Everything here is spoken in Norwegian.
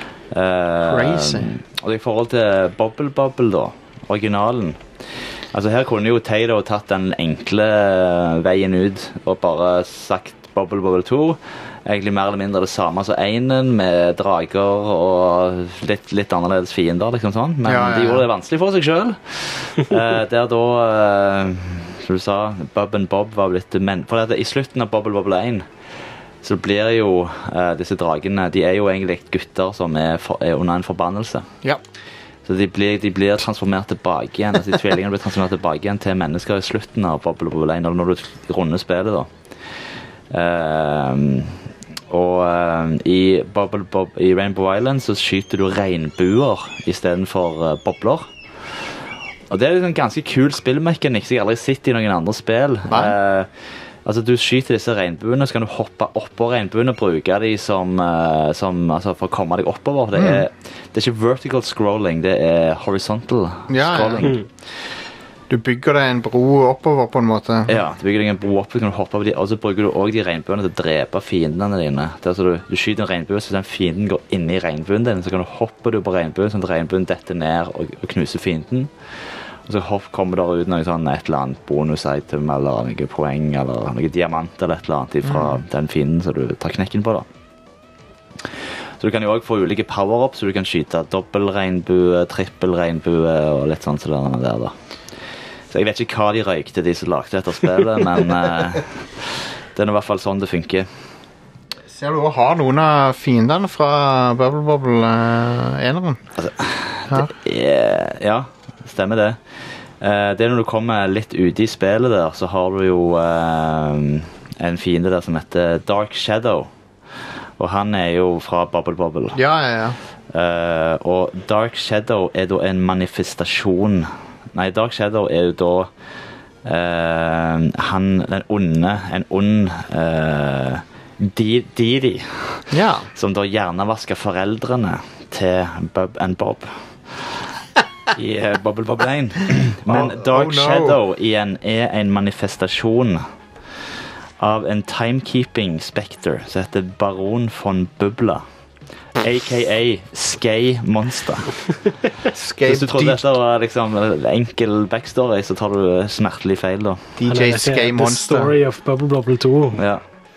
Eh, Crazy. Og i forhold til Bubble Bubble, da, originalen Altså Her kunne jo Tato tatt den enkle eh, veien ut og bare sagt Bubble Bubble 2. Egentlig mer eller mindre det samme som Einen, med drager og litt, litt annerledes fiender. liksom sånn Men Ja, ja, de ja. gjorde det vanskelig for seg sjøl. Eh, der da eh, Som du sa, Bob and Bob var blitt menn. For det at i slutten av Bobble Bobble 1 så blir jo eh, disse dragene De er jo egentlig gutter som er, for, er under en forbannelse. Ja. Så de blir, de blir transformert tilbake igjen. Altså, de tvillingene blir transformert tilbake igjen til mennesker i slutten av Bobble Bobble 1, når du runder spillet, da. Ehm, og ehm, i, Bubble Bob, i Rainbow Island så skyter du regnbuer istedenfor uh, bobler. Og det er liksom en ganske kul spillmekanikk som jeg aldri har sett i noen andre spill. Nei. Eh, altså Du skyter disse regnbuene, så kan du hoppe oppå regnbuene og bruke dem som, eh, som, altså, for å komme deg Mm. oppover. Det er, det er ikke vertical scrolling, det er horizontal Ja, ja. scrolling. Mm. Du bygger deg en bro oppover, på en måte. Ja, du bygger deg en bro opp, så kan du hoppe over de, og så bruker du også de regnbuene til å drepe fiendene dine. Det er altså du, du skyter en regnbue, så hvis den fienden går inn i regnbuen din, så kan du hoppe du på regnbuen, sånn at regnbuen detter ned og, og knuser fienden. Og så hopp, kommer der ut noe sånn, et eller annet bonus-item, eller noe poeng, eller noe diamant, eller et eller annet fra den fienden som du tar knekken på, da. Så du kan jo òg få ulike power-ups, så du kan skyte dobbel regnbue, trippel regnbue og litt sånn som det der, da. Så jeg vet ikke hva de røykte, de som lagde dette spillet, men eh, det er nå i hvert fall sånn det funker. Ser du òg har noen av fiendene fra Bubble Bobble-eneren. Eh, ja, stemmer det. Eh, det er når du kommer litt ute i spillet der, så har du jo eh, en fiende der som heter Dark Shadow. Og han er jo fra Bubble Bubble. ja, ja, ja. Eh, og Dark Shadow er da en manifestasjon Nei, Dark Shadow er jo da eh, han den onde En ond uh, Didi, ja. som da hjernevasker foreldrene til Bub and Bob. I eh, Bubble Bob Lane. Men oh Dark no. Shadow igjen er en manifestasjon av en timekeeping specter som heter Baron von Bubla. AKA Skay Monster. Escape Hvis du trodde dette var liksom en enkel backstory, så tar du smertelig feil, da. DJ Skay The Monster. Story of Bubble Bubble 2. Ja,